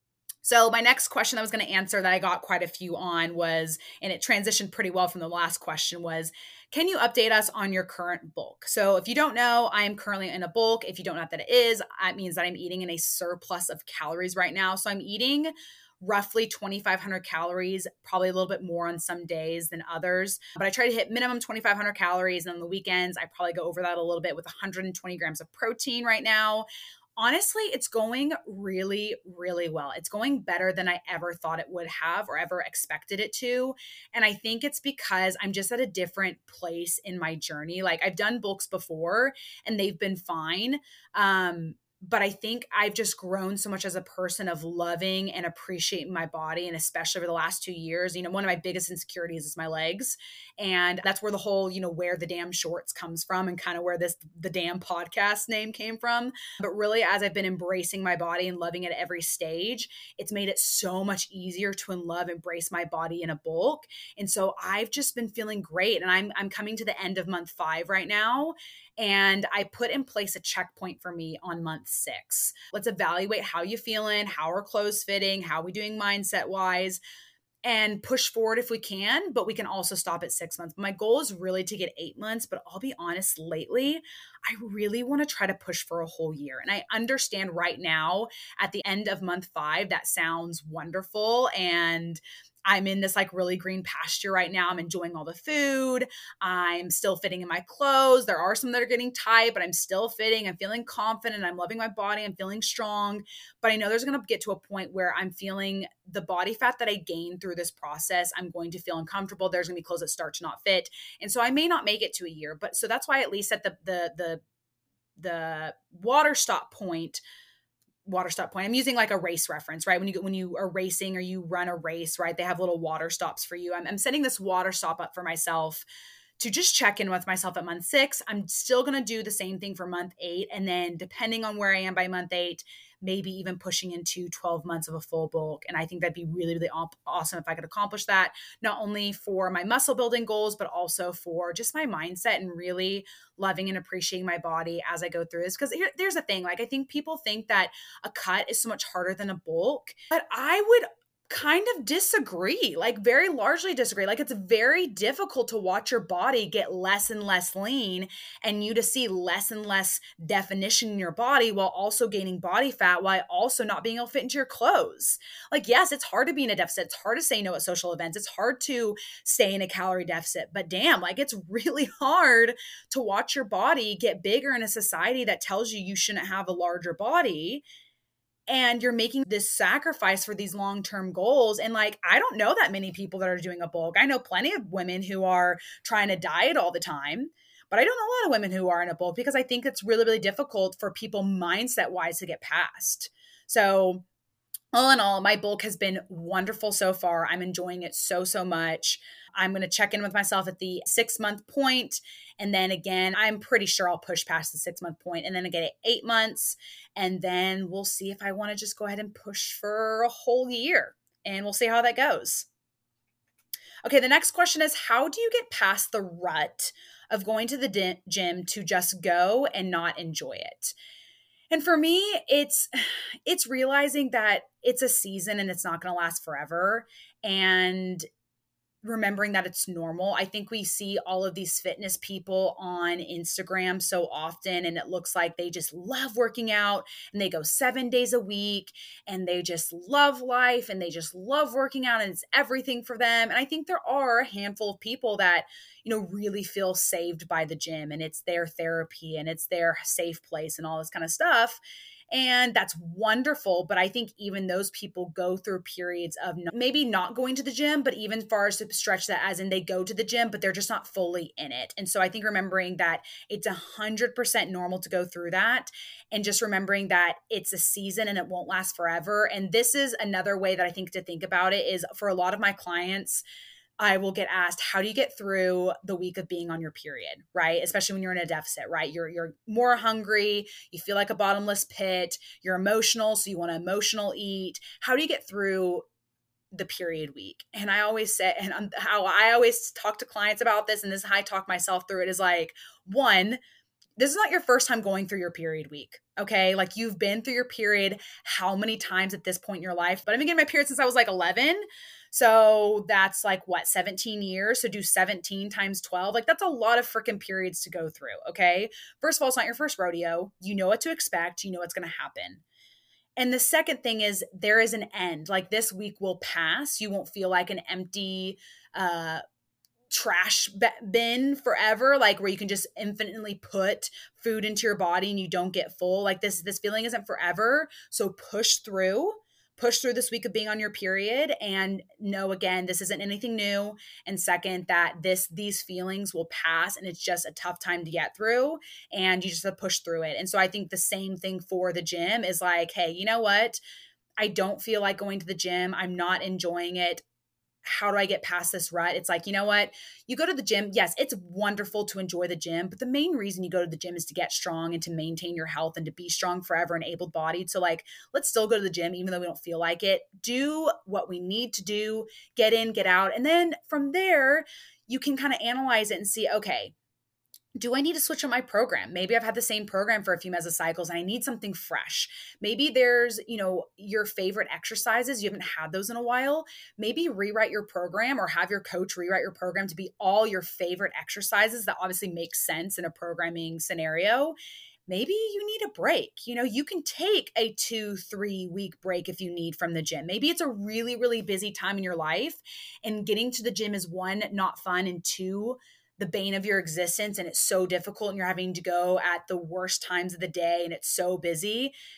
So, my next question I was going to answer that I got quite a few on was, and it transitioned pretty well from the last question was, can you update us on your current bulk? So, if you don't know, I am currently in a bulk. If you don't know what that is, that means that I'm eating in a surplus of calories right now. So, I'm eating roughly 2,500 calories, probably a little bit more on some days than others. But I try to hit minimum 2,500 calories. And on the weekends, I probably go over that a little bit with 120 grams of protein right now honestly, it's going really, really well. It's going better than I ever thought it would have or ever expected it to. And I think it's because I'm just at a different place in my journey. Like I've done bulks before and they've been fine. Um, but I think I've just grown so much as a person of loving and appreciating my body. And especially over the last two years, you know, one of my biggest insecurities is my legs. And that's where the whole, you know, wear the damn shorts comes from and kind of where this, the damn podcast name came from. But really, as I've been embracing my body and loving it at every stage, it's made it so much easier to in love, embrace my body in a bulk. And so I've just been feeling great. And I'm, I'm coming to the end of month five right now. And I put in place a checkpoint for me on month six. Let's evaluate how you feeling, how are clothes fitting, how we doing mindset wise and push forward if we can, but we can also stop at six months. My goal is really to get eight months, but I'll be honest, lately, I really want to try to push for a whole year. And I understand right now at the end of month five, that sounds wonderful. And I'm in this like really green pasture right now. I'm enjoying all the food. I'm still fitting in my clothes. There are some that are getting tight, but I'm still fitting. I'm feeling confident. I'm loving my body. I'm feeling strong. But I know there's going to get to a point where I'm feeling the body fat that I gain through this process. I'm going to feel uncomfortable. There's going to be clothes that start to not fit. And so I may not make it to a year. But so that's why at least at the the the the water stop point water stop point. I'm using like a race reference, right? When you when you are racing or you run a race, right? They have little water stops for you. I'm, I'm setting this water stop up for myself to just check in with myself at month six. I'm still to do the same thing for month eight. And then depending on where I am by month eight, maybe even pushing into 12 months of a full bulk. And I think that'd be really, really awesome if I could accomplish that, not only for my muscle building goals, but also for just my mindset and really loving and appreciating my body as I go through this. Because there's a thing, like, I think people think that a cut is so much harder than a bulk, but I would kind of disagree, like very largely disagree. Like it's very difficult to watch your body get less and less lean and you to see less and less definition in your body while also gaining body fat while also not being able to fit into your clothes. Like, yes, it's hard to be in a deficit. It's hard to say no at social events. It's hard to stay in a calorie deficit. But damn, like it's really hard to watch your body get bigger in a society that tells you you shouldn't have a larger body and you're making this sacrifice for these long-term goals and like i don't know that many people that are doing a bulk i know plenty of women who are trying to diet all the time but i don't know a lot of women who are in a bulk because i think it's really really difficult for people mindset wise to get past so all in all, my bulk has been wonderful so far. I'm enjoying it so, so much. I'm going to check in with myself at the six month point, And then again, I'm pretty sure I'll push past the six month point and then again at eight months. And then we'll see if I want to just go ahead and push for a whole year and we'll see how that goes. Okay, the next question is How do you get past the rut of going to the gym to just go and not enjoy it? And for me, it's it's realizing that it's a season and it's not going to last forever and remembering that it's normal. I think we see all of these fitness people on Instagram so often, and it looks like they just love working out and they go seven days a week and they just love life and they just love working out and it's everything for them. And I think there are a handful of people that, you know, really feel saved by the gym and it's their therapy and it's their safe place and all this kind of stuff. And that's wonderful. But I think even those people go through periods of maybe not going to the gym, but even far as to stretch that as in they go to the gym, but they're just not fully in it. And so I think remembering that it's a hundred percent normal to go through that and just remembering that it's a season and it won't last forever. And this is another way that I think to think about it is for a lot of my clients, I will get asked, how do you get through the week of being on your period, right? Especially when you're in a deficit, right? You're you're more hungry, you feel like a bottomless pit, you're emotional, so you want to emotional eat. How do you get through the period week? And I always say, and I'm, how I always talk to clients about this, and this is how I talk myself through it is like, one, this is not your first time going through your period week. Okay. Like you've been through your period how many times at this point in your life? But I've been getting my period since I was like 11. So that's like what, 17 years? So do 17 times 12. Like that's a lot of freaking periods to go through. Okay. First of all, it's not your first rodeo. You know what to expect, you know what's going to happen. And the second thing is there is an end. Like this week will pass. You won't feel like an empty, uh, trash bin forever like where you can just infinitely put food into your body and you don't get full like this this feeling isn't forever so push through push through this week of being on your period and know again this isn't anything new. And second that this these feelings will pass and it's just a tough time to get through and you just have to push through it. And so i think the same thing for the gym is like hey you know what? I don't feel like going to the gym. I'm not enjoying it how do I get past this rut? It's like, you know what? You go to the gym. Yes, it's wonderful to enjoy the gym, but the main reason you go to the gym is to get strong and to maintain your health and to be strong forever and able bodied. So, like, let's still go to the gym, even though we don't feel like it. Do what we need to do, get in, get out. And then from there, you can kind of analyze it and see, okay, do I need to switch up my program? Maybe I've had the same program for a few mesocycles and I need something fresh. Maybe there's, you know, your favorite exercises, you haven't had those in a while. Maybe rewrite your program or have your coach rewrite your program to be all your favorite exercises that obviously makes sense in a programming scenario. Maybe you need a break. You know, you can take a two, three week break if you need from the gym. Maybe it's a really, really busy time in your life and getting to the gym is one, not fun, and two, the bane of your existence and it's so difficult and you're having to go at the worst times of the day and it's so busy.